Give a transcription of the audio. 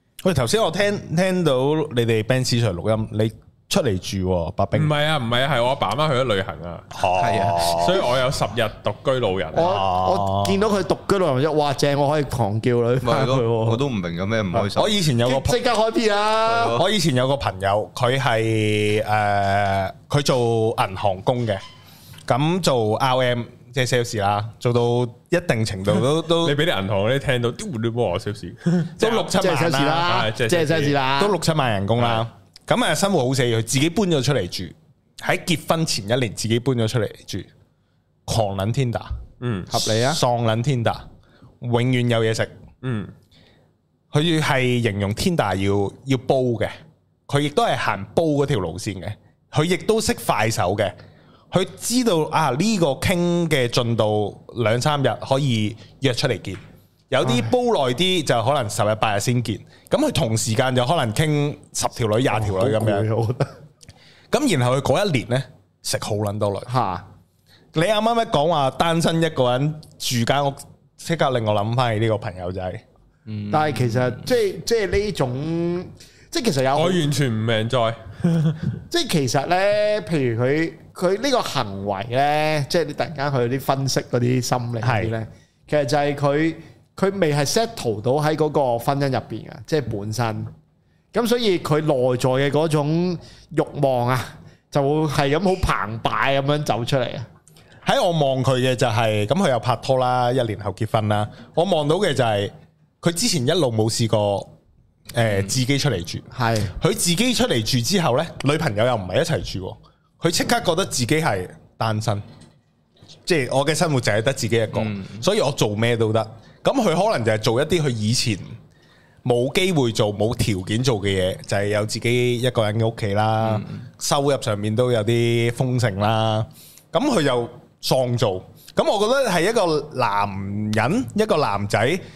喂，頭先我聽聽到你哋 Ben Sir 錄音，你出嚟住喎白唔冰，係啊，唔係啊，係我阿爸媽去咗旅行啊，係啊所以我有十日獨居老人。我哦我見到佢獨居老人一哇正，我可以狂叫女咪係翻 佢咯，我喎，都唔明有咩唔開心我。以前有個即即刻開 P 啦！我以前有個朋友，佢係誒，呃佢、做銀行工嘅，咁做 RM 即係 sales 啦，做到一定程度都都你俾啲銀行嗰啲聽到，屌你幫我少少，都六七即係萬 sales 啦，即係係 sales 啦，都六七萬人工啦。咁啊，生活好死，佢自己搬咗出嚟住，喺結婚前一年自己搬咗出嚟住，狂撚 Tinder，嗯合理啊，喪撚 Tinder，永遠有嘢食。嗯，佢係形容 Tinder 要要煲嘅，佢亦都係行煲嗰條路線嘅，佢亦都識快手嘅，佢知道啊呢、個傾嘅進度兩三日可以約出嚟見，有啲煲耐啲就可能十日八日先見，咁佢同時間就可能傾十條女廿條女咁樣，攰啊我覺得咁然後佢嗰一年呢，食好撚多女。嚇你啱啱一講話單身一個人住間屋，即刻令我諗翻起呢個朋友仔。嗯但係其實即係即係呢種，即係其實有我好完全唔 enjoy，即係其實咧，譬如佢佢呢個行為咧，即係你突然間佢啲分析嗰啲心理嗰啲咧，其實就係佢佢未係 settle 到喺嗰個婚姻入邊嘅，即係本身。咁所以佢內在嘅嗰種慾望啊，就會係咁好澎湃咁樣走出嚟啊！喺我望佢嘅就係、咁，佢又拍拖啦，一年後結婚啦。我望到嘅就係、佢之前一路冇試過誒、呃自己出嚟住，係佢自己出嚟住之後呢，女朋友又唔係一齊住喎，佢即刻覺得自己係單身，即係我嘅生活就係得自己一個，所以我做咩都得。咁佢可能就係做一啲佢以前冇機會做、冇條件做嘅嘢，就係、有自己一個人嘅屋企啦，收入上面都有啲豐盛啦。咁佢又創造，咁我覺得係一個男人，一個男仔，